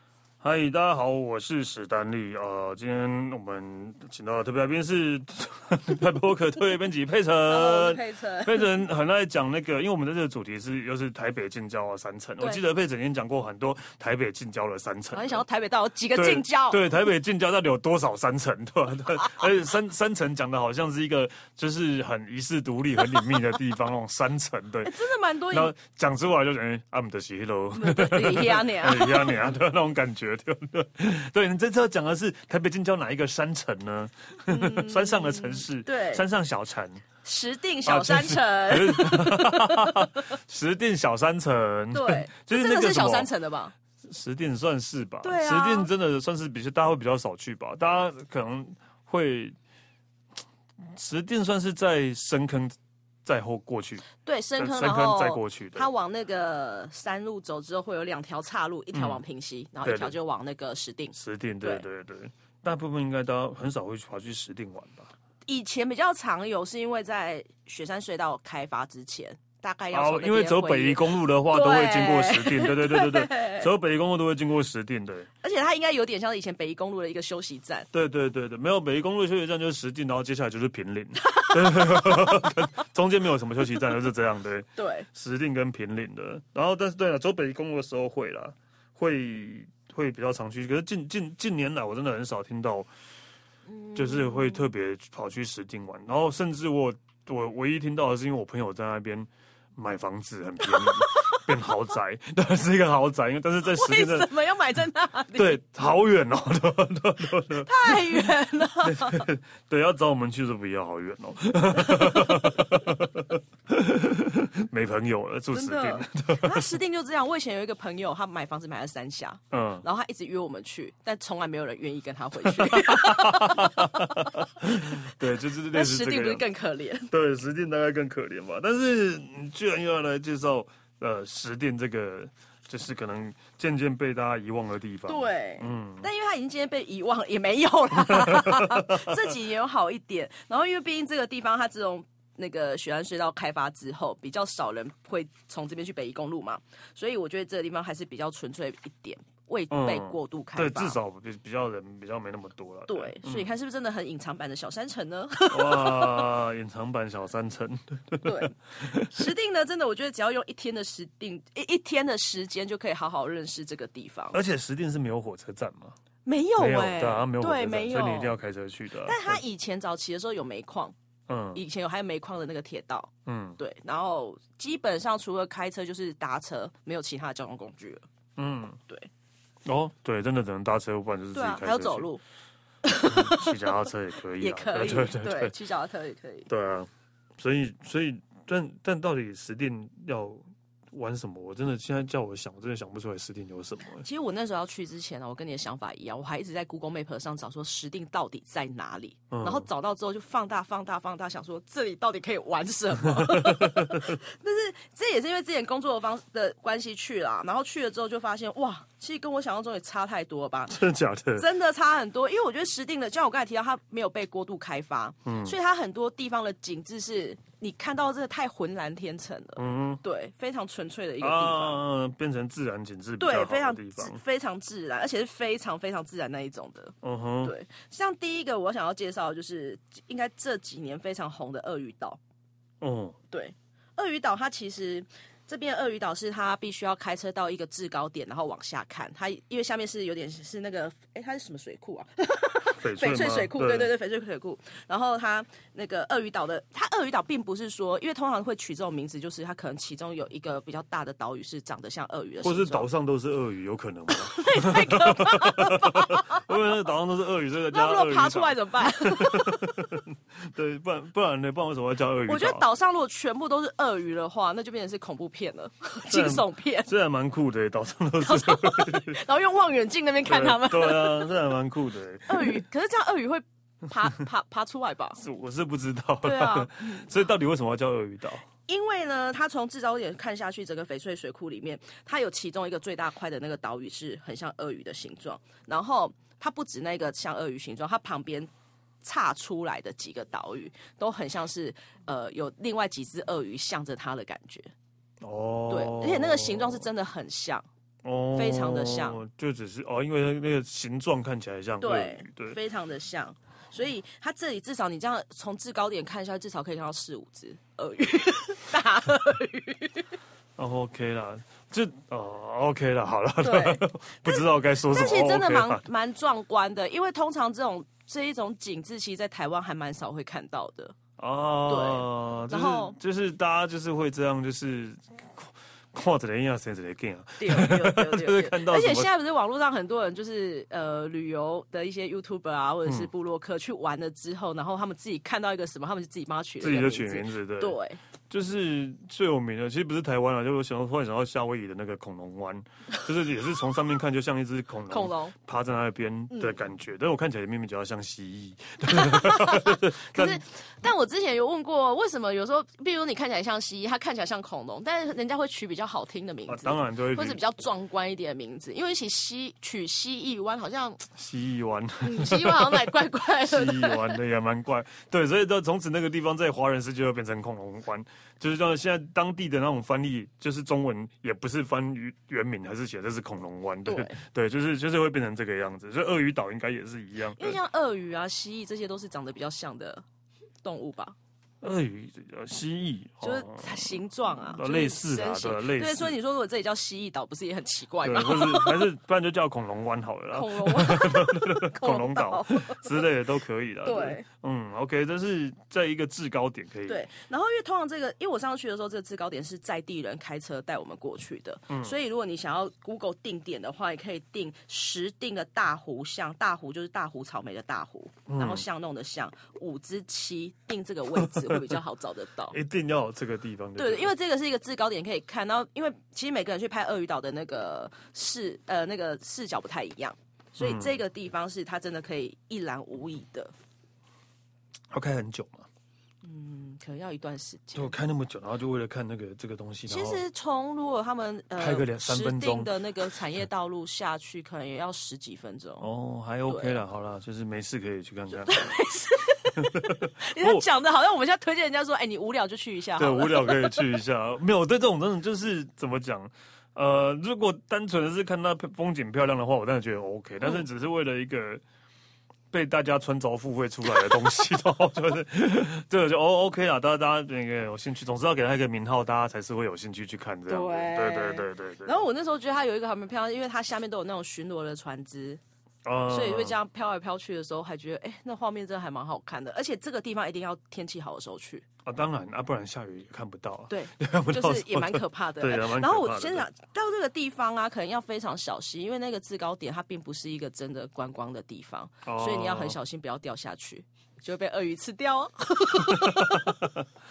嗨，大家好，我是史丹利。呃，今天我们请到的特别来宾是 派播客特别编辑佩哦，晨。佩晨，佩晨很爱讲那个，因为我们在这个主题是又是台北近郊啊三层，对我记得佩晨已经讲过很多台北近郊的三我层。很想要台北到底有几个对近郊，对，台北近郊到底有多少三层， 对吧？对，啊而且三三层讲的好像是一个就是很遗世独立、很隐秘的地方，那种三层， 对哎，。真的蛮多然后讲出来就是，哎，阿姆德西 喽，一样的哎 呀。呀你啊，对那种感觉，对不对？ 对你这次要讲的是台北近郊哪一个山城呢？ 山上的城市，嗯对山上小城，石定小山城，石碇小山城，对，就是那这真的个是什小么山。城的吧？十点算是吧，对啊十点真的算是比较大家会比较少去吧，大家可能会十点算是在深坑再后过去，对，深坑，深然坑后再过去的它往那个山路走之后，会有两条岔路，一条往平溪，然后对嗯对一条就往那个石定。十点对对对对，大部分应该大家很少会去跑去十点玩吧。以前比较常有，是因为在雪山隧道开发之前，大概要啊从，那因为边走回北宜云，公路的话，都会对经过十点，对对对对 对，走北宜公路都会经过十点，对而且它应该有点像以前北宜公路的一个休息站。对对对对，没有北宜公路休息站就是十点，然后接下来就是平 岭， 中间没有什么休息站，就是这样对。对，石定跟平岭的。然后，但是对了，走北宜公路的时候会啦，会会比较常去。可是近近近年来，我真的很少听到，嗯就是会特别跑去石定玩。然后，甚至我我唯一听到的是，因为我朋友在那边买房子很便宜， 变豪宅，但是一个豪宅，因为但是在石为定的什么要买在那里？对好远哦，对对对对太远了。对，要找我们去是不要，好远哦。 没朋友了，住石真定的，，他石定就这样。我以前有一个朋友，他买房子买在三峡，嗯。然后他一直约我们去，但从来没有人愿意跟他回去。对，就是 类那似石这个定样不是子更可怜？对，十店大概更可怜吧。但是你居然又要来介绍呃十店这个，就是可能渐渐被大家遗忘的地方。，对，嗯，但因为他已经今天被遗忘了，也没有 啦。这几年有好一点，然后因为毕竟这个地方它自从那个雪山隧道开发之后，比较少人会从这边去北宜公路嘛，所以我觉得这个地方还是比较纯粹一点，未嗯被过度开对，发。至少嗯比比较人比较没那么多了。对，所以你看是不是真的很隐藏版的小山城呢？哇，隐藏版小三层，对，石定呢，真的，我觉得只要用一天的石定一一天的时间，就可以好好认识这个地方。而且十店是没有火车站嘛？没有呃没有，哎、对啊，没有火车对，站，所以没有。你一定要开车去的啊。但他以前早期的时候有煤矿，嗯以前有还有煤矿的那个铁道，嗯对，然后基本上除了开车就是搭车，没有其他的交通工具了。嗯，对。哦，对，真的只能搭车，不然就是自对己啊开，车。还有走，路骑脚踏车也可以啊，也可以，对对对骑脚踏车也可以。对啊，所以所以，但但到底十店要玩什么？我真的现在叫我想，我真的想不出来十店有什么、 欸其实我那时候要去之前呢，我跟你的想法一样，我还一直在 Google Map 上找说石定到底在哪里，嗯然后找到之后就放大、放大、放大，想说这里到底可以玩什 么。但是这也是因为之前工作的方的关系去啦，然后去了之后就发现哇，其实跟我想象中也差太多了吧。真的假的？真的差很多，因为我觉得石定的，就像我刚才提到，它没有被过度开发，嗯所以它很多地方的景致是你看到真的太浑然天成了，嗯对，非常纯粹的一个地方。啊，变成自然景致比较对，非好常的地自方。非常自然，而且是非常非常自然那一种的。嗯哼，对，像第一个我想要介绍的就是应该这几年非常红的鳄鱼岛。 嗯对，鳄鱼岛它其实。这边的鳄鱼岛是它必须要开车到一个制高点，然后往下看。它因为下面是有点是那个，哎，它是什么水库啊？翡翡翠翠水库，对对对，翡翠水库。然后它那个鳄鱼岛的，它鳄鱼岛并不是说，因为通常会取这种名字，就是它可能其中有一个比较大的岛屿是长得像鳄鱼的或形状，是岛上都是鳄鱼，有可能 吗？ 因为那个岛上都是鳄鱼，所以那叫如鳄鱼果岛爬出来。怎么办？对，不然不然呢？不然为什么要叫鳄鱼？我觉得岛上如果全部都是鳄鱼的话，那就变成是恐怖片了，惊悚片。 这还蛮酷的欸，岛上都是然后用望远镜那边看他们 对啊，这还蛮酷的欸。鳄鱼，可是这样鳄鱼会爬 爬爬出来吧？是我是不知道，对 啊，所以到底为什么要叫鳄鱼岛？因为呢，它从制高点看下去，整个翡翠水库里面，它有其中一个最大块的那个岛屿是很像鳄鱼的形状，然后它不止那个像鳄鱼形状，它旁边岔出来的几个岛屿，都很像是呃有另外几只鳄鱼向着它的感觉。哦，对，而且那个形状是真的很像，哦非常地像，就只是哦，因为那个形状看起来像鳄对鱼，，对，非常的像。所以它这里至少你这样从制高点看一下，至少可以看到四五只鳄鱼，大鳄哦 OK 啦，这哦 OK 啦，好了，对， 不知道该说什么，但其实真的哦，OK 啦蛮蛮壮观的，因为通常这种这一种景致，其实在台湾还蛮少会看到的。哦，对然后就是就是大家就是会这样，就是跨着雷亚谁着雷 g 啊，对 对对对就是看到而什且么现在不是网络上很多人就是呃旅游的一些 YouTuber 啊，或者嗯是部落客去玩了之后，然后他们自己看到一个什么，他们就自己帮他取了自己一个就取字名。字，对，对，就是最有名的，其实不是台湾啊，就我想到突然想到夏威夷的那个恐龙湾，就是也是从上面看就像一只恐龙，恐龙。趴在那边的感觉，但我看起来明明比较像蜥蜴，可是，但我之前有问过，为什么有时候，比如你看起来像蜥蜴，它看起来像恐龙，但是人家会取比较好听的名啊，字，当然就会或者比比较壮观一点的名字，因为一起蜥取蜥蜴湾 好像蜥蜴湾，嗯，西瓜好像蛮怪怪蜥的。蜴湾的也蛮怪，对，所以到从此那个地方在华人世界又变成恐龙湾，就是到现在当地的那种翻译，就是中文也不是翻原原名，还是写的是恐龙湾，对对对，就是就是会变成这个样子，所以鳄鱼岛应该也是一样因为的。像鳄鱼啊、蜥蜴这些都是长得比较像的动物吧，鳄鱼、呃蜥蜴，就是哦它形状啊，呃就是类似啊身形对类似对，所以你说如果这里叫蜥蜴岛，不是也很奇怪对，吗？或是 还是不然就叫恐龙湾好了啦，恐龙啊 恐龙岛，之类的都可以啦。对，嗯，OK，这是在一个制高点可以。对，然后因为通常这个，因为我上次去的时候，这个制高点是在地人开车带我们过去的，所以如果你想要 Google 定点的话，也可以定实定的大湖巷，大湖就是大湖草莓的大湖，然后巷弄的巷，五之七定这个位置会比较好找得到 一定要有这个地方就对，因为为这个是一个制高点可以看，然后因为其实每个人去拍鳄鱼岛的那个视呃那个视角不太一样，所以这个地方是它真的可以一览无遗的。要开很久嘛，嗯，可能要一段时间就。开那么久，然后就为了看那个这个东西，其然后实从如果他们呃拍个两三分钟指定的那个产业道路下去，可能也要十几分钟。哦还 OK 啊了，好了，就是没事可以去看 看，你看讲的好像我们现在推荐人家说，哎、你无聊就去一下好哦对，了。无聊可以去一下。没有，对这种真的就是怎么讲？呃，如果单纯的是看到风景漂亮的话，我当然觉得 OK，但嗯是只是为了一个。被大家穿凿附会出来的东西，然后 就是，这个就哦 OK 啦，大家大家那个有兴趣，总是要给他一个名号，大家才是会有兴趣去看这样子。对对对对对对。然后我那时候觉得它有一个还蛮漂亮，因为它下面都有那种巡逻的船只，呃所以会这样飘来飘去的时候，还觉得哎、那画面真的还蛮好看的。而且这个地方一定要天气好的时候去，啊，当然啊，不然下雨也看不到啊，对，看不到就是什么也蛮可怕的。对也蛮可怕的然后我先讲到这个地方啊，可能要非常小心，因为那个制高点它并不是一个真的观光的地方，哦所以你要很小心，不要掉下去。就会被鳄鱼吃掉哦，